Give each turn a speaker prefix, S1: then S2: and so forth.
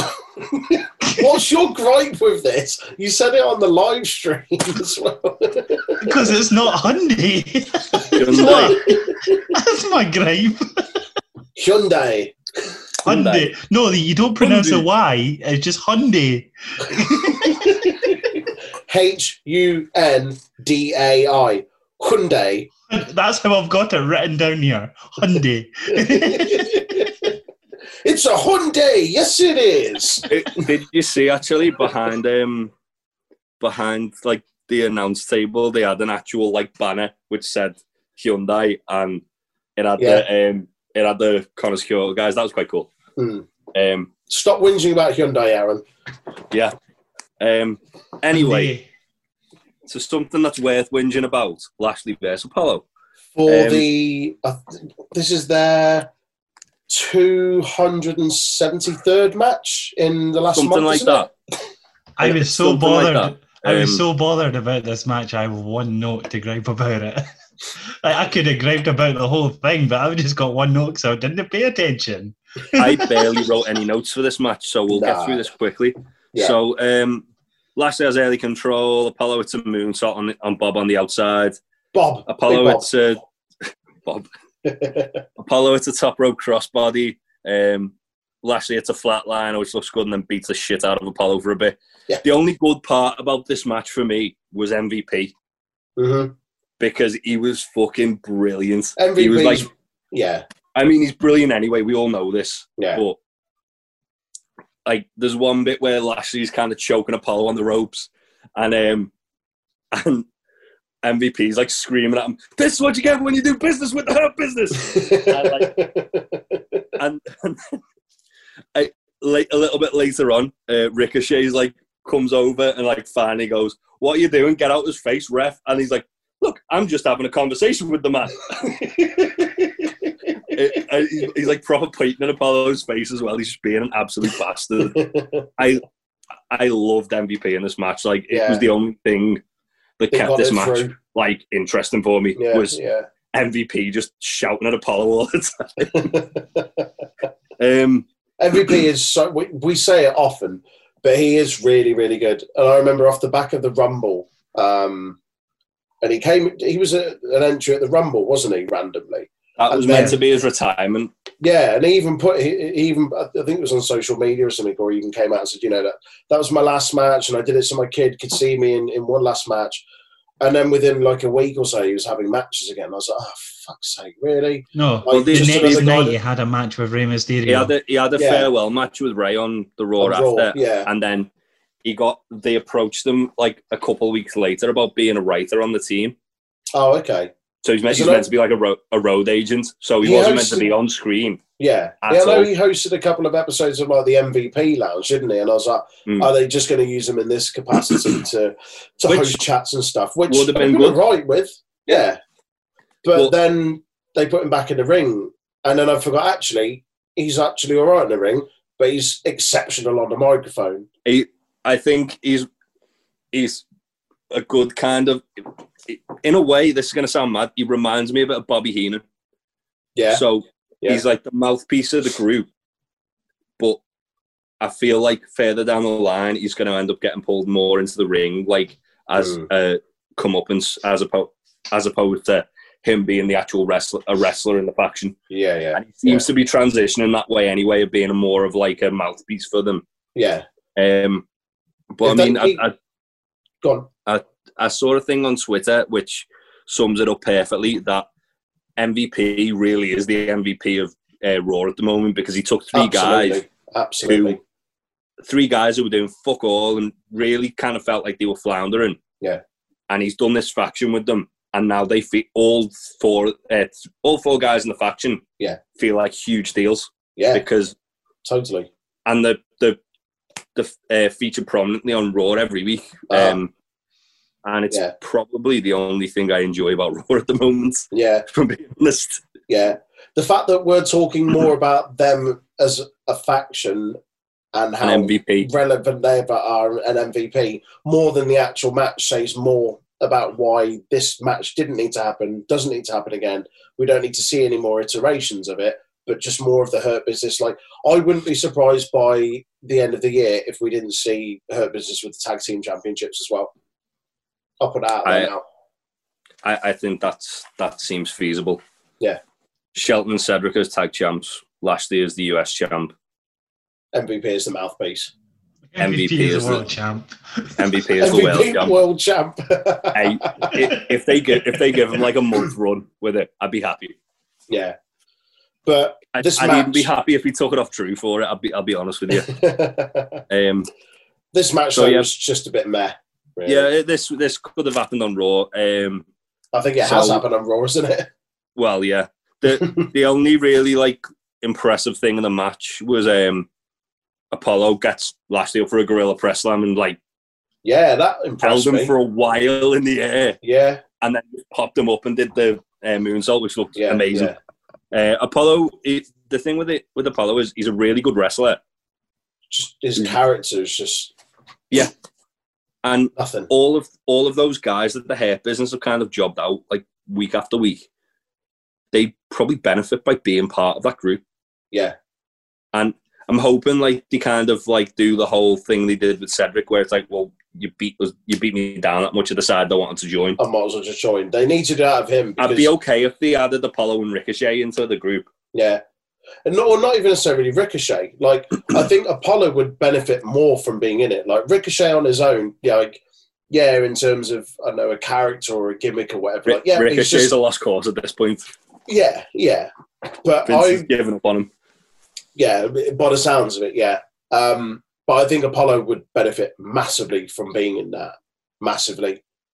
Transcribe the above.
S1: What's your gripe with this? You said it on the live stream as well.
S2: Because it's not Hyundai.
S3: Hyundai.
S2: That's my gripe.
S1: Hyundai.
S3: Hyundai.
S2: Hyundai. No, you don't pronounce the
S3: Hyundai.
S2: Y. It's just Hyundai.
S1: H U N D A I. Hyundai.
S2: That's how I've got it written down here. Hyundai.
S1: it's a Hyundai. Yes, it is.
S3: It- Did you see actually behind um behind like the announce table they had an actual like banner which said Hyundai and it had the um it had the Connors Kyoto guys. That was quite cool.
S1: Hmm.
S3: Um
S1: Stop whinging about Hyundai, Aaron.
S3: um anyway.
S2: Hyundai.
S3: So something that's worth whinging about, Lashley versus Apollo.
S1: For
S3: Um,
S1: the uh, this is their two hundred and seventy third match in the last
S3: Something
S1: month,
S3: like
S1: isn't it?
S3: that.
S2: I was so
S3: Something like
S2: bothered. I was
S3: Um,
S2: so bothered about this match. I have one note to gripe about it. like, I could have griped about the whole thing, but I've just got one note, so I didn't pay attention.
S3: I barely wrote any notes for this match, so we'll
S1: Nah.
S3: get through this quickly.
S1: Yeah.
S3: So um, Lashley has early control. Apollo it's a moonsault on, on Bob on the outside.
S1: Bob.
S3: Apollo
S1: Big Bob.
S3: it's a Bob. Apollo it's a top rope crossbody. Um, Lashley it's a flatline, which looks good, and then beats the shit out of Apollo for a bit.
S1: Yeah.
S3: The only good part about this match for me was MVP
S1: Mhm.
S3: because he was fucking brilliant.
S1: MVP.
S3: He was like
S1: yeah,
S3: I mean, he's brilliant anyway. We all know this.
S1: Yeah.
S3: But like, there's one bit where Lashley's kind of choking Apollo on the ropes, and um, and MVP's like screaming at him, "This is what you get when you do business with the hurt business." and, and then, I, like a little bit later on, uh, Ricochet's like comes over and like finally goes, "What are you doing? Get out his face, ref!" And he's like, "Look, I'm just having a conversation with the man." It- uh, he- he's like proper pointing at Apollo's face as well. He's just being an absolute bastard. I loved MVP in this match. Like it
S1: Yeah.
S3: was the only thing that
S1: They
S3: kept
S1: got
S3: this
S1: it
S3: match
S1: through.
S3: like interesting for me
S1: Yeah,
S3: was
S1: yeah.
S3: MVP just shouting at Apollo all the time. um,
S1: MVP is so we, we say it often, but he is really really good. And I remember off the back of the Rumble, um, and he came. He was a, an entry at the Rumble, wasn't he? Randomly,
S3: that
S1: And
S3: was
S1: then-
S3: meant to be his retirement.
S1: yeah. And he even put he, he even I think it was on social media or something, or he even came out and said, you know, that that was my last match, and I did it so my kid could see me in, in one last match. And then within like a week or so, he was having matches again. I was like, oh fuck's sake, really?
S2: No,
S1: Like,
S2: the
S3: Just
S2: next
S1: another guy
S2: night
S1: that-
S2: he had a match with Rey Mysterio.
S3: He had a, he had a
S1: Yeah.
S3: farewell match with Ray on the Raw
S1: on Raw,
S3: after,
S1: yeah.
S3: and then he got they approached him like a couple weeks later about being a writer on the team.
S1: Oh, okay.
S3: So he's meant,
S1: So
S3: he's
S1: that-
S3: meant to be like a, ro- a road agent. So he,
S1: He
S3: wasn't meant to
S1: hosted-
S3: be on screen.
S1: Yeah,
S3: at
S1: yeah. I know
S3: all.
S1: he hosted a couple of episodes of like the MVP Lounge, didn't he? And I was like,
S3: Mm.
S1: are they just going to use him in this capacity to to
S3: Which
S1: host chats and stuff? Which
S3: would have been
S1: they were
S3: good.
S1: right with, yeah. But
S3: Well-
S1: then they put him back in the ring, and then I forgot actually he's actually all right in the ring, but he's exceptional on the microphone.
S3: He, I think he's he's a good kind of. In a way, this is going to sound mad. He reminds me a bit of Bobby Heenan.
S1: Yeah,
S3: So
S1: Yeah.
S3: he's like the mouthpiece of the group, but I feel like further down the line, he's going to end up getting pulled more into the ring, like as
S1: Mm.
S3: uh, come up and as opposed as opposed to him being the actual wrestler, a wrestler in the faction.
S1: yeah, yeah,
S3: And he seems to be transitioning that way anyway, of being more of like a mouthpiece for them.
S1: yeah.
S3: Um, but
S1: If
S3: I mean,
S1: that-
S3: I, I,
S1: Go on.
S3: I saw a thing on Twitter which sums it up perfectly that MVP really is the MVP of uh, Raw at the moment because he took three guys,
S1: Absolutely, absolutely.
S3: three guys who were doing fuck all and really kind of felt like they were floundering.
S1: Yeah.
S3: And he's done this faction with them and now they feel all four, uh, all four guys in the faction,
S1: Yeah.
S3: feel like huge deals
S1: Yeah,
S3: because
S1: totally.
S3: and the the the uh, feature prominently on Raw every week.
S1: Ah.
S3: Um, and it's
S1: Yeah.
S3: probably the only thing I enjoy about Raw at the moment,
S1: Yeah,
S3: if I'm being honest.
S1: yeah. The fact that we're talking more about them as a faction and how
S3: An MVP.
S1: relevant they about are an MVP more than the actual match says more about why this match didn't need to happen, doesn't need to happen again. We don't need to see any more iterations of it, but just more of the Hurt Business. Like I wouldn't be surprised by the end of the year if we didn't see Hurt Business with the tag team championships as well. I'll put that out there
S3: I-
S1: now.
S3: I, I think that's that seems feasible.
S1: Yeah.
S3: Shelton and Cedric as tag champs. Lashley is the US champ.
S1: MVP is the mouthpiece.
S3: MVP
S2: MVP is
S3: is
S2: the world
S3: it?
S2: champ.
S3: MVP is the world
S1: MVP
S3: champ.
S1: world champ.
S3: I, i- if they give if they give him like a month run with it, I'd be happy.
S1: yeah. But
S3: I'd,
S1: This
S3: I'd even
S1: match-
S3: be happy if he took it off Drew for it. I'll be I'll be honest with you. Um,
S1: this match
S3: So,
S1: though,
S3: yeah.
S1: was just a bit meh. really.
S3: yeah, it- this this could have happened on Raw. Um,
S1: I think it
S3: So-
S1: has happened on Raw, isn't it?
S3: well, yeah. The the only really like impressive thing in the match was um, Apollo gets Lashley up for a gorilla press slam and like
S1: Yeah, that impressed
S3: held him
S1: me.
S3: for a while in the air.
S1: yeah,
S3: and then just popped him up and did the uh, moonsault, which looked
S1: yeah,
S3: amazing.
S1: yeah.
S3: Uh, Apollo, he, the thing with it with Apollo is he's a really good wrestler,
S1: Just his
S3: Mm.
S1: character is just
S3: and
S1: nothing.
S3: all of all of those guys that the hair business have kind of jobbed out like week after week, they probably benefit by being part of that group.
S1: Yeah.
S3: and I'm hoping like they kind of like do the whole thing they did with Cedric, where it's like, well, you beat us, you beat me down that much. I decided I wanted to join.
S1: I might as well just join. They need to get out of him because
S3: I'd be okay if they added Apollo and Ricochet into the group.
S1: yeah, and not, or not even necessarily Ricochet. Like I think Apollo would benefit more from being in it. Like Ricochet on his own, yeah, like yeah, in terms of I don't know a character or a gimmick or whatever. Like, yeah, he's
S3: Ricochet's
S1: just
S3: a lost cause at this point.
S1: yeah, yeah. But
S3: Vince
S1: I
S3: has given up on him.
S1: yeah, by the sounds of it, yeah. Um, but I think Apollo would benefit massively from being in that. Massively.